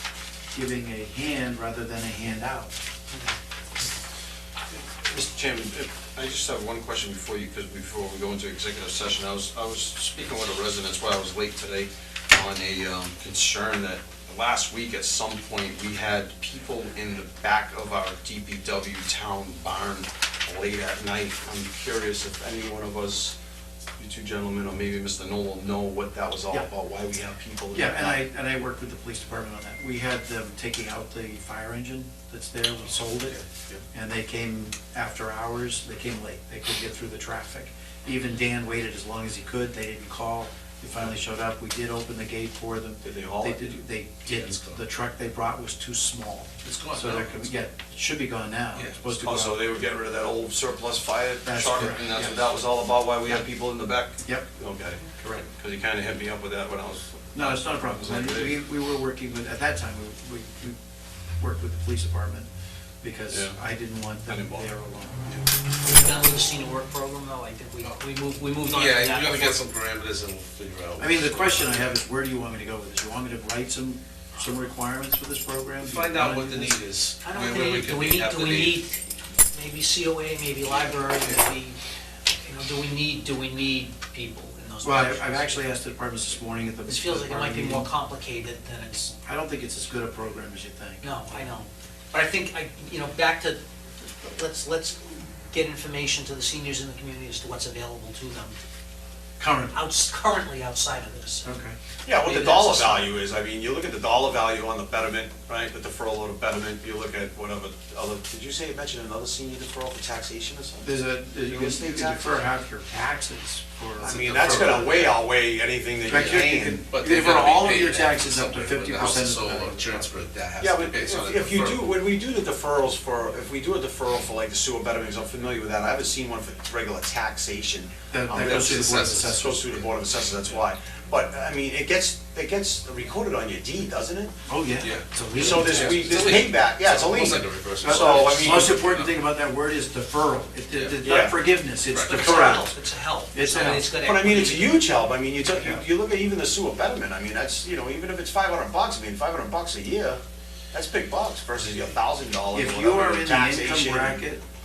giving a hand rather than a handout. Mr. Chairman, if- I just have one question before you, because before we go into executive session, I was, I was speaking with a resident, that's why I was late today, on a um, concern that last week at some point, we had people in the back of our DPW town barn late at night. I'm curious if any one of us, you two gentlemen, or maybe Mr. Noel, know what that was all Yeah. about, why we have people. in the Yeah, and I, back. and I worked with the police department on that. We had them taking out the fire engine that's there, we sold it, and they came after hours, they came late, they couldn't get through the traffic. Even Dan waited as long as he could, they didn't call, they finally showed up, we did open the gate for them. Did they haul it? did- They did, it's gone. the truck they brought was too small. It's gone So now. they're, yeah, it should be gone now, it's supposed to go Oh, so out. they were getting rid of that old surplus fire That's truck, correct, and that's what yeah. that was all about, why we had people in the back? Yep. Okay. Correct. Because you kind of hit me up with that when I was, No, it's not a problem. Is that good? We, we were working with, at that time, we, we we worked with the police department because Yeah. I didn't want I them didn't bother. there alone. Now with the senior work program though, I think we, we moved, we moved on to that. Yeah, you gotta get some parameters and we'll figure out. I mean, the question I have is where do you want me to go with this? You want me to write some, some requirements for this program? Do you Find out wanna what do the this? need is. I where- don't where think, do can we meet, need, have do the we need. need, maybe COA, maybe library, maybe, you know, do we need, do we need people in those Well, I- positions? I've actually asked the departments this morning at the. This feels like it might be more department complicated than it's, meeting. I don't think it's as good a program as you think. no, I know. But I think, I, you know, back to, let's, let's get information to the seniors in the community as to what's available to them, Current, outs, currently outside of this. okay. yeah, what Maybe the that's dollar a- value is, I mean, you look at the dollar value on the betterment, right, the deferral of the betterment, you look at whatever other, did you say, mention another senior deferral for taxation or something? There's a, you You can you estate can tax? defer half your taxes for. I mean, that's gonna way outweigh anything that In fact, you're you can- paying. But They they're were gonna be all of paid your that taxes up to somewhere, when the house 50% is of the sold or value. transferred, that has Yeah, to be but based on if a if you do, deferral. when we do the deferrals for, if we do a deferral for like the sewer betterments, I'm familiar with that, I haven't seen one for regular taxation. That- Um, that goes through the Board of assessors. Assessors. Goes through the Board of Assessors, that's why. But, I mean, it gets, it gets recorded on your deed, doesn't it? Oh, yeah. Yeah. It's a So lien. there's, Yeah, we, it's there's a lien. payback, yeah, it's a lien. Almost like a reverse So, I The mean. Most important thing about that word is deferral. It- it- It's Yeah. not forgiveness, it's Right. It's a deferral. help, it's a help. It's a I mean, help. gonna- But I mean, it's a huge help, I mean, you took, you, you look at even the sewer betterment, I mean, that's, you know, even if it's five hundred bucks, I mean, five hundred bucks a year, that's big bucks versus your thousand dollars, If you are whatever, in the income taxation. bracket